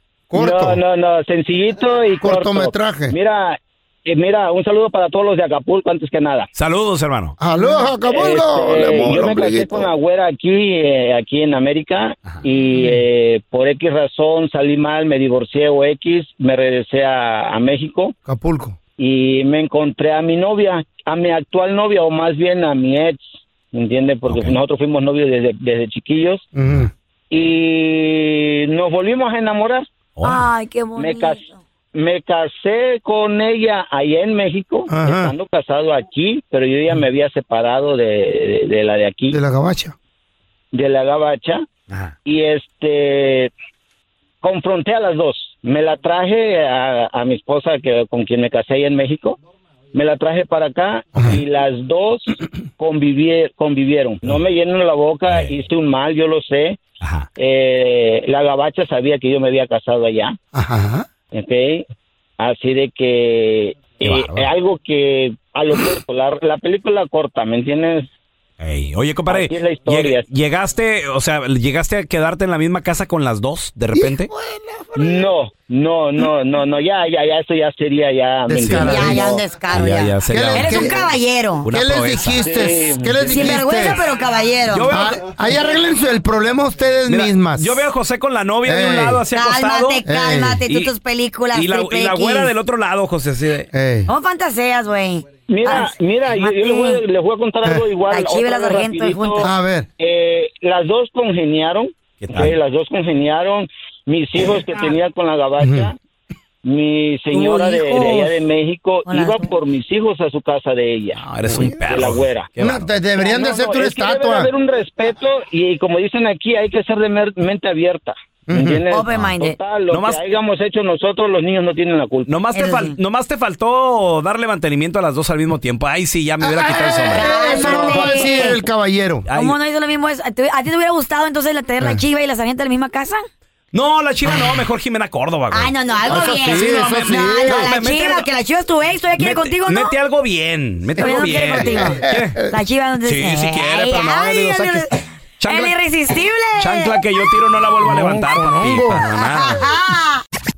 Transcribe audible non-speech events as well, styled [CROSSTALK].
corto. No, no, no, sencillito y corto. Cortometraje. Mira, eh, mira, un saludo para todos los de Acapulco antes que nada. Saludos, hermano. Saludos, Este, yo me casé con la güera aquí, eh, aquí en América y eh, por X razón salí mal, me divorcié o X, me regresé a, a México Acapulco. y me encontré a mi novia, a mi actual novia o más bien a mi ex, ¿me entiendes? Porque nosotros fuimos novios desde, desde chiquillos y nos volvimos a enamorar. Ay, qué Me, bonito. cas- me casé con ella allá en México, estando casado aquí, pero yo ya me había separado de, de- de la de aquí. De la gabacha. De la gabacha. Y este, confronté a las dos. Me la traje a, a mi esposa que, con quien me casé allá en México. Me la traje para acá y las dos convivie- convivieron. No me llenen la boca, hice un mal, yo lo sé. Eh, la gabacha sabía que yo me había casado allá. ¿ok? Así de que eh, eh, algo que a lo corto, la, la película corta, ¿me entiendes? Oye, compadre, Así es la lleg- llegaste, o sea, llegaste a quedarte en la misma casa con las dos de repente. No, no, no, no, no, ya, ya, ya, eso ya sería ya. ¿me entiendes? Ya, ya, No. un descaro, Ya, ya. ya, se la- Eres un caballero. Una ¿Qué les proeza. dijiste? ¿Qué les Sin dijiste? vergüenza, pero caballero. Yo veo- Ah, ahí arreglen su- el problema ustedes Mira, mismas. Yo veo a José con la novia de un Ey. lado hacia acostado. Cálmate, cálmate, tú Y- tus películas. Y la, triple y la X. güera del otro lado, José, así de- No fantaseas, güey. Ah, Mira, mira, yo, yo les, voy, a- les voy a contar Ah. algo igual. Aquí otra ve la vez sargento rapidito. juntas. A ver. Eh, las dos congeniaron. tal? ok, las dos congeniaron. Eh. Mis hijos que tenía con la gabacha. Mi señora de, de allá de hijos. México Hola, iba por mis hijos a su casa de ella. eres un De la perro. güera. Qué bárbaro. Te- Ah, deberían de No, no, hacerte una es que debe de estatua. haber un respeto y, como dicen aquí, hay que ser de mer- mente abierta. ¿me Ujú. ¿Entiendes? Open-minded. Total, lo Nomás- que hayamos hecho nosotros, los niños no tienen la culpa. Nomás te, fal- nomás te faltó darle mantenimiento a las dos al mismo tiempo. Ay, sí, ya me hubiera quitado el sombrero. Eso no va a decir el caballero. Ay. ¿Cómo no hizo lo mismo? eso? ¿A ti a ti te hubiera gustado entonces la- tener la chiva y la sargento en la misma casa? No, la chiva no, mejor Jimena Córdoba, güey. Ay, no, no, algo Eso bien. sí, no, eso no, sí. no, no, la Me- mete- chiva, que la chiva es tu ex, todavía quiere mete- contigo, ¿no? Mete algo bien, mete Todavía algo no quiere bien. contigo. [LAUGHS] La chiva no te Sí, sí Ay, quiere, pero no, ay, le digo, el- saques- el- Chancla- El irresistible. Chancla que yo tiro no la vuelvo a levantar, papi. para nada.